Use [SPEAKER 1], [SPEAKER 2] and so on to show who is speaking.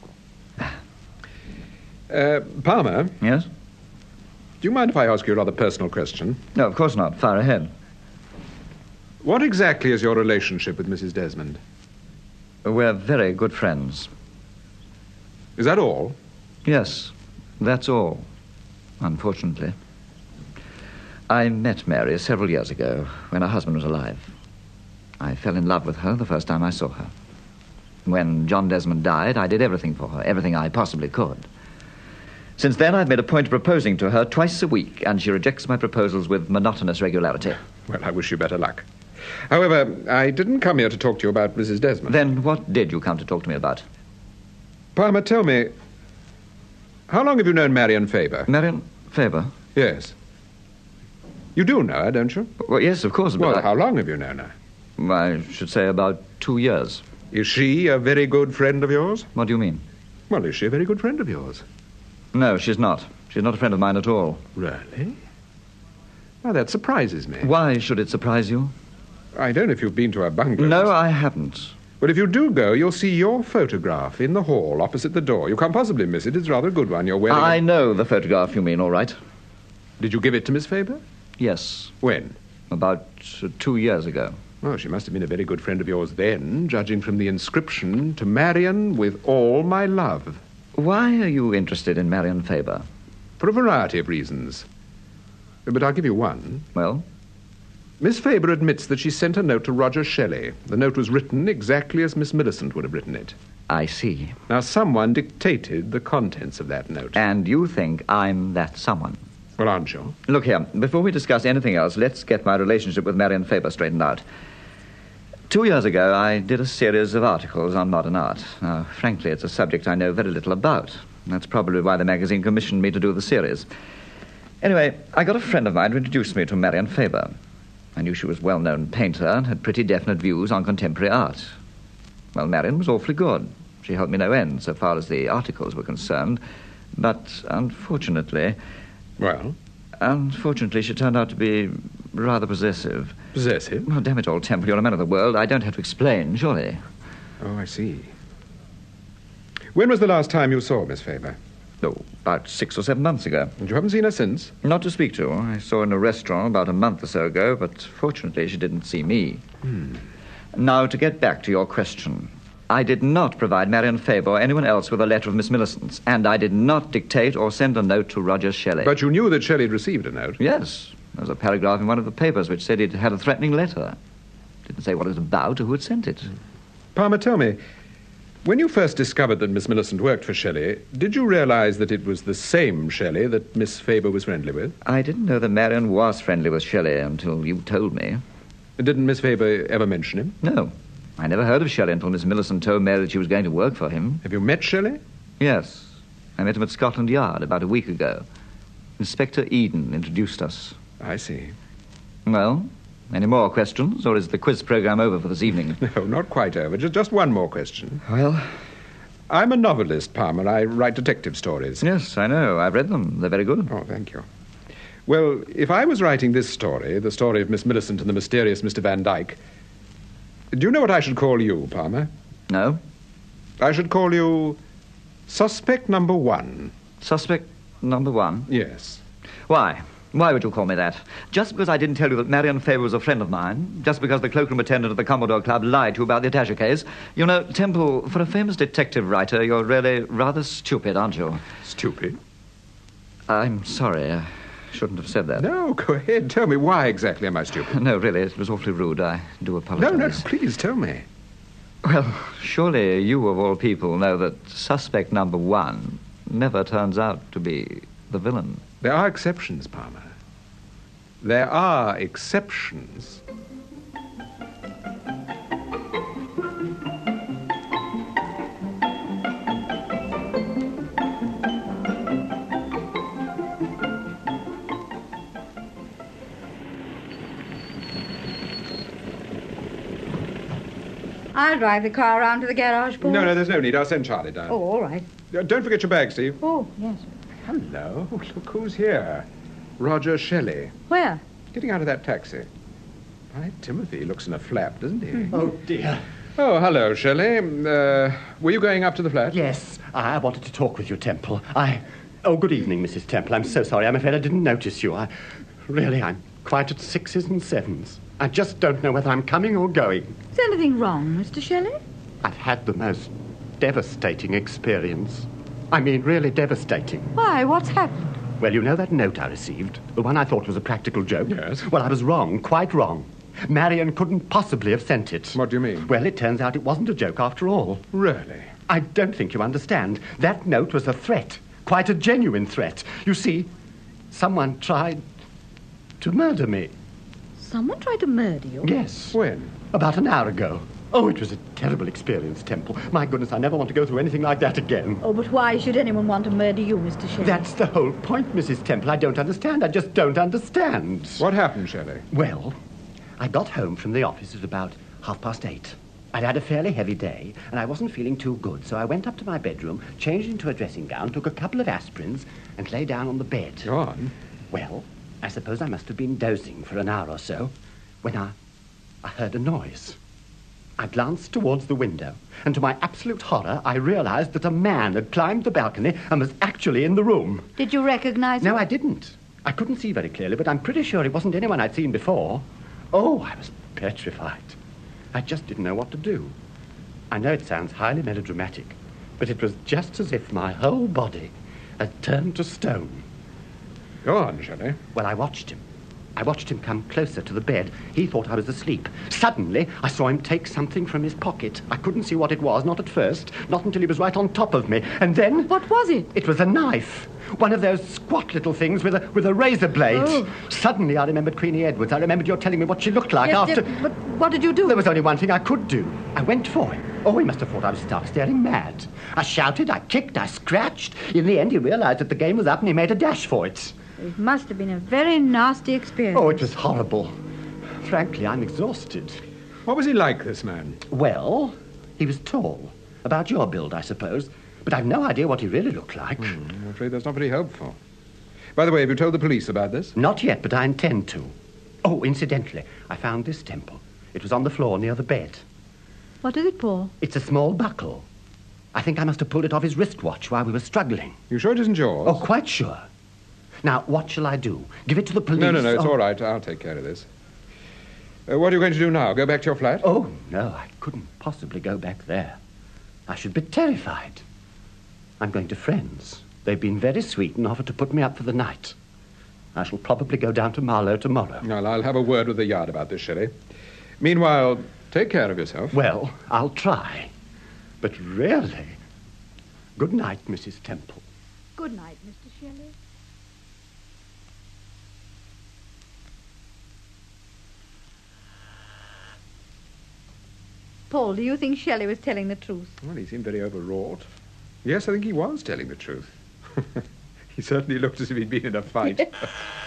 [SPEAKER 1] Uh, Palmer, do
[SPEAKER 2] Yes?
[SPEAKER 1] you mind if I ask you a rather personal question?
[SPEAKER 2] No, of course not. Fire ahead.
[SPEAKER 1] What exactly is your relationship with Mrs. Desmond?
[SPEAKER 2] We're very good friends.
[SPEAKER 1] Is that all?
[SPEAKER 2] Yes, that's all, unfortunately. I met Mary several years ago when her husband was alive. I fell in love with her the first time I saw her. When John Desmond died, I did everything for her, everything I possibly could. Since then, I've made a point of proposing to her twice a week, and she rejects my proposals with monotonous regularity.
[SPEAKER 1] Well, I wish you better luck. However, I didn't come here to talk to you about Mrs. Desmond.
[SPEAKER 2] Then what did you come to talk to me about?
[SPEAKER 1] Palmer, tell me, how long have you known Marion Faber?
[SPEAKER 2] Marion Faber?
[SPEAKER 1] Yes. You do know her, don't you?
[SPEAKER 2] Well, yes, of course,
[SPEAKER 1] well,
[SPEAKER 2] but
[SPEAKER 1] how long have you known her?
[SPEAKER 2] I, I should say about two years.
[SPEAKER 1] Is she a very good friend of yours?
[SPEAKER 2] What do you mean?
[SPEAKER 1] Well, is she a very good friend of yours?
[SPEAKER 2] No, she's not. She's not a friend of mine at all.
[SPEAKER 1] Really? Now, that surprises me.
[SPEAKER 2] Why should it surprise you?
[SPEAKER 1] I don't know if you've been to her bungalow.
[SPEAKER 2] No, I haven't.
[SPEAKER 1] Well, if you do go, you'll see your photograph in the hall opposite the door. You can't possibly miss it. It's rather a good one. You're wearing.
[SPEAKER 2] I
[SPEAKER 1] it.
[SPEAKER 2] know the photograph you mean, all right.
[SPEAKER 1] Did you give it to Miss Faber?
[SPEAKER 2] Yes,
[SPEAKER 1] When?
[SPEAKER 2] about uh, two years ago.
[SPEAKER 1] Well, she must have been a very good friend of yours then, judging from the inscription to Marion with all my love.
[SPEAKER 2] Why are you interested in Marion Faber?
[SPEAKER 1] For a variety of reasons. But I'll give you one.
[SPEAKER 2] Well,
[SPEAKER 1] Miss Faber admits that she sent a note to Roger Shelley. The note was written exactly as Miss Millicent would have written it.
[SPEAKER 2] I see.
[SPEAKER 1] Now, someone dictated the contents of that note.
[SPEAKER 2] And you think I'm that someone.
[SPEAKER 1] Well, aren't you?
[SPEAKER 2] Look here, before we discuss anything else, let's get my relationship with Marion Faber straightened out. Two years ago, I did a series of articles on modern art. Now, frankly, it's a subject I know very little about. That's probably why the magazine commissioned me to do the series. Anyway, I got a friend of mine to introduce me to Marion Faber. I knew she was a well known painter and had pretty definite views on contemporary art. Well, Marion was awfully good. She helped me no end so far as the articles were concerned. But unfortunately,
[SPEAKER 1] Well,
[SPEAKER 2] Unfortunately, she turned out to be rather possessive.
[SPEAKER 1] possessive.
[SPEAKER 2] Well, damn it all, Temple, you're a man of the world. I don't have to explain, surely.
[SPEAKER 1] Oh, I see. When was the last time you saw Miss Faber?
[SPEAKER 2] Oh, about six or seven months ago.
[SPEAKER 1] And you haven't seen her since?
[SPEAKER 2] Not to speak to. I saw her in a restaurant about a month or so ago, but fortunately she didn't see me. Now, to get back to your question. I did not provide Marion Faber or anyone else with a letter of Miss Millicent's, and I did not dictate or send a note to Roger Shelley.
[SPEAKER 1] But you knew that Shelley had received a note.
[SPEAKER 2] Yes. There was a paragraph in one of the papers which said it had a threatening letter. Didn't say what it was about or who had sent it.
[SPEAKER 1] Palmer, tell me, when you first discovered that Miss Millicent worked for Shelley, did you realize that it was the same Shelley that Miss Faber was friendly with?
[SPEAKER 2] I didn't know that Marion was friendly with Shelley until you told me.
[SPEAKER 1] Didn't Miss Faber ever mention him?
[SPEAKER 2] No. I never heard of Shelley until Miss Millicent told Mary that she was going to work for him.
[SPEAKER 1] Have you met Shelley?
[SPEAKER 2] Yes. I met him at Scotland Yard about a week ago. Inspector Eden introduced us.
[SPEAKER 1] I see.
[SPEAKER 2] Well, any more questions, or is the quiz program over for this evening?
[SPEAKER 1] No, not quite over. Just, just one more question.
[SPEAKER 2] well,
[SPEAKER 1] I'm a novelist, Palmer. I write detective stories.
[SPEAKER 2] yes, I know. I've read them. They're very good.
[SPEAKER 1] Oh, thank you. Well, if I was writing this story, the story of Miss Millicent and the mysterious Mr. Van Dyke, do you know what I should call you, Palmer?
[SPEAKER 2] No?
[SPEAKER 1] I should call you suspect number one.
[SPEAKER 2] Suspect number one.
[SPEAKER 1] Yes.
[SPEAKER 2] Why? Why would you call me that? Just because I didn't tell you that Marion Faber was a friend of mine, just because the cloakroom attendant at the Commodore Club lied to you about the attaché case. You know, Temple, for a famous detective writer, you're really rather stupid, aren't you?
[SPEAKER 1] Stupid.
[SPEAKER 2] I'm sorry. I shouldn't have said that.
[SPEAKER 1] No, go ahead. Tell me why exactly am I stupid?
[SPEAKER 2] No, really, it was awfully rude. I do
[SPEAKER 1] No,
[SPEAKER 2] apologize.
[SPEAKER 1] no, please tell me.
[SPEAKER 2] Well, surely you of all people know that suspect number one never turns out to be the villain.
[SPEAKER 1] There are exceptions, Palmer. There are exceptions.
[SPEAKER 3] I'll drive the car around to the garage, Paul.
[SPEAKER 1] No, no, there's no need. I'll send Charlie down.
[SPEAKER 3] Oh, all right.
[SPEAKER 1] Uh, Don't forget your bag, Steve.
[SPEAKER 3] Oh, yes.
[SPEAKER 1] Hello. Look who's here. Roger Shelley.
[SPEAKER 3] Where?
[SPEAKER 1] Getting out of that taxi. Why, Timothy looks in a flap, doesn't he?
[SPEAKER 4] Oh, dear.
[SPEAKER 1] Oh, hello, Shelley. Uh, were you going up to the flat?
[SPEAKER 5] Yes, Ah, I wanted to talk with you, Temple. I. Oh, good evening, Mrs. Temple. I'm so sorry. I'm afraid I didn't notice you. I. Really, I'm quite at sixes and sevens. I just don't know whether I'm coming or going.
[SPEAKER 3] Is anything wrong, Mr. Shelley?
[SPEAKER 5] I've had the most devastating experience. I mean, really devastating.
[SPEAKER 3] Why, what's happened?
[SPEAKER 5] Well, you know that note I received? The one I thought was a practical joke?
[SPEAKER 1] Yes.
[SPEAKER 5] Well, I was wrong, quite wrong. Marian couldn't possibly have sent it.
[SPEAKER 1] What do you mean?
[SPEAKER 5] Well, it turns out it wasn't a joke after all.
[SPEAKER 1] Really?
[SPEAKER 5] I don't think you understand. That note was a threat, quite a genuine threat. You see, someone tried to murder me.
[SPEAKER 3] Someone tried to murder you.
[SPEAKER 5] Yes.
[SPEAKER 1] When?
[SPEAKER 5] About an hour ago. Oh, it was a terrible experience, Temple. My goodness, I never want to go through anything like that again.
[SPEAKER 3] Oh, but why should anyone want to murder you, Mr. Shelley?
[SPEAKER 5] That's the whole point, Mrs. Temple. I don't understand. I just don't understand.
[SPEAKER 1] What happened, Shelley?
[SPEAKER 5] Well, I got home from the office at about half past eight. I'd had a fairly heavy day, and I wasn't feeling too good, so I went up to my bedroom, changed into a dressing gown, took a couple of aspirins, and lay down on the bed.
[SPEAKER 1] Go on.
[SPEAKER 5] Well, I suppose I must have been dozing for an hour or so when I, I heard a noise. I glanced towards the window, and to my absolute horror, I realized that a man had climbed the balcony and was actually in the room.
[SPEAKER 3] Did you recognize
[SPEAKER 5] No,
[SPEAKER 3] him?
[SPEAKER 5] I didn't. I couldn't see very clearly, but I'm pretty sure it wasn't anyone I'd seen before. Oh, I was petrified. I just didn't know what to do. I know it sounds highly melodramatic, but it was just as if my whole body had turned to stone.
[SPEAKER 1] Go on, Shelley.
[SPEAKER 5] Well, I watched him. I watched him come closer to the bed. He thought I was asleep. Suddenly, I saw him take something from his pocket. I couldn't see what it was, not at first, not until he was right on top of me. And then.
[SPEAKER 3] What was it?
[SPEAKER 5] It was a knife. One of those squat little things with a, with a razor blade.
[SPEAKER 3] Oh.
[SPEAKER 5] Suddenly, I remembered Queenie Edwards. I remembered your telling me what she looked like
[SPEAKER 3] Yes,
[SPEAKER 5] after.
[SPEAKER 3] dear, but what did you do?
[SPEAKER 5] There was only one thing I could do. I went for him. Oh, he must have thought I was stark staring mad. I shouted, I kicked, I scratched. In the end, he realized that the game was up and he made a dash for it.
[SPEAKER 3] It must have been a very nasty experience.
[SPEAKER 5] Oh, it was horrible. Frankly, I'm exhausted.
[SPEAKER 1] What was he like, this man?
[SPEAKER 5] Well, he was tall. About your build, I suppose. But I've no idea what he really looked like.
[SPEAKER 1] Mm, I'm afraid that's not very helpful. By the way, have you told the police about this?
[SPEAKER 5] Not yet, but I intend to. Oh, incidentally, I found this temple. It was on the floor near the bed. Oh.
[SPEAKER 3] What is it for?
[SPEAKER 5] It's a small buckle. I think I must have pulled it off his wristwatch while we were struggling.
[SPEAKER 1] You sure it isn't yours?
[SPEAKER 5] Oh, quite sure. Now, what shall I do? Give it to the police? Oh.
[SPEAKER 1] no, no, no, it's
[SPEAKER 5] or-
[SPEAKER 1] all right. I'll take care of this. Uh, what are you going to do now? Go back to your flat?
[SPEAKER 5] Oh, no, I couldn't possibly go back there. I should be terrified. I'm going to friends. They've been very sweet and offered to put me up for the night. I shall probably go down to Marlow tomorrow.
[SPEAKER 1] Well, I'll have a word with the yard about this, Shelley. Meanwhile, take care of yourself.
[SPEAKER 5] Well, I'll try. But really. Good night, Mrs. Temple.
[SPEAKER 3] Good night, Mr. Shelley. Paul, do you think Shelley was telling the truth?
[SPEAKER 1] Well, he seemed very overwrought. Yes, I think he was telling the truth. he certainly looked as if he'd been in a fight.